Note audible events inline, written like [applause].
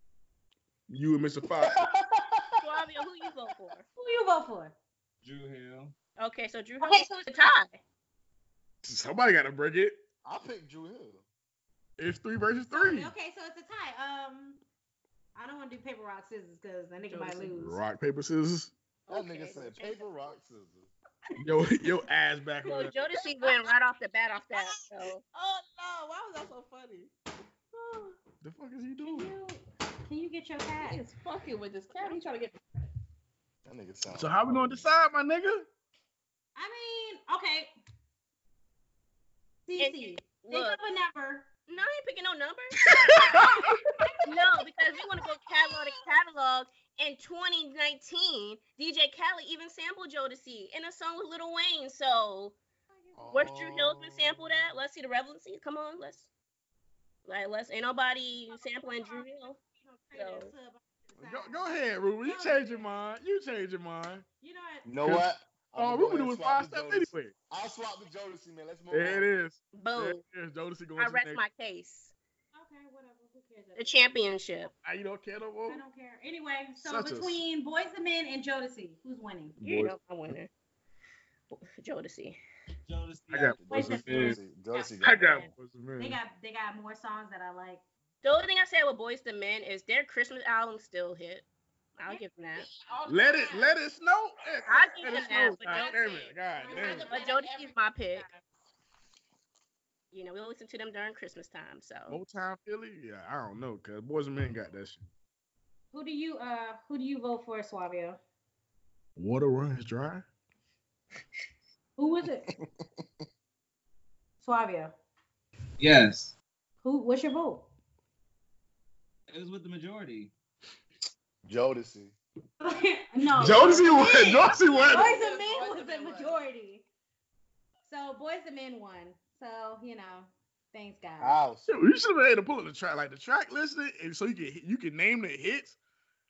You and Mr. [laughs] Fox. Flavia, who you vote for? Who you vote for? Drew Hill. Okay, so Drew Okay, Hill so so the tie. Somebody got to break it. I picked Drew Hill. It's three versus three. Okay, so it's a tie. Um, I don't want to do paper rock scissors because that nigga might Josie. lose. Rock paper scissors. That Okay. nigga said paper, rock, scissors. Yo, [laughs] your ass back Well, on. it. Jodeci went right off the bat off that. So Oh no, why was that so funny? The fuck is Can he doing? you can you get your cat? He is fucking with this cat. He trying to get. That nigga sound. So how we gonna decide, my nigga? I mean, okay. And- CC, think look. of a number. no, I ain't picking no number. no, because we want to go catalog to catalog. In 2019, DJ Khaled even sampled Jodeci in a song with Lil Wayne. So where's Drew Hill been sampled at? Let's see the relevancy. Come on, let's like let's ain't nobody sampling Drew Hill. You know, Yo. Go, go ahead, Ruben. You change your mind. You change your mind. You know what? You know what? Oh, I'ma Ruben go ahead and doing swap five with steps Jodeci. anyway. I'll swap the Jodeci, man. Let's move There it on. is. Oh. There Boom. it is. Jodeci going I to the rest next. my case. Okay, whatever. Who cares? The championship. Ah, you don't care no more. I don't care. Anyway, so Such a- between Boys and Men and Jodeci, who's winning? You Boy, know my winner. Jodeci. Jodeci. I got Wait, Boys and the- Men. Jodeci. Jodeci I got got Yeah. Boys and Men. They got they got more songs that I like. The only thing I said with Boys to Men is their Christmas album still hit. I'll give them that. Let it let it snow. Eh, I Let give them it snow. that, but God don't damn say- it. God I damn have it. to- But Jodeci is my pick. You know, we listen to them during Christmas time, so Motown Philly? Yeah, I don't know, cause Boys and Men got that shit. Who do you uh who do you vote for, Suavio? Water runs dry. Who was [laughs] it? Suavio. Yes. Who what's your vote? [laughs] It was with the majority. it. Jodeci. no. Jodeci won. Men. Jodeci won. [laughs] Boys and Men Boyz was II the Men won. majority. So Boys and Men won. So, you know, thanks God. House. Shoot, You should have been able to pull up the track, like the track listing, and so you can you can name the hits,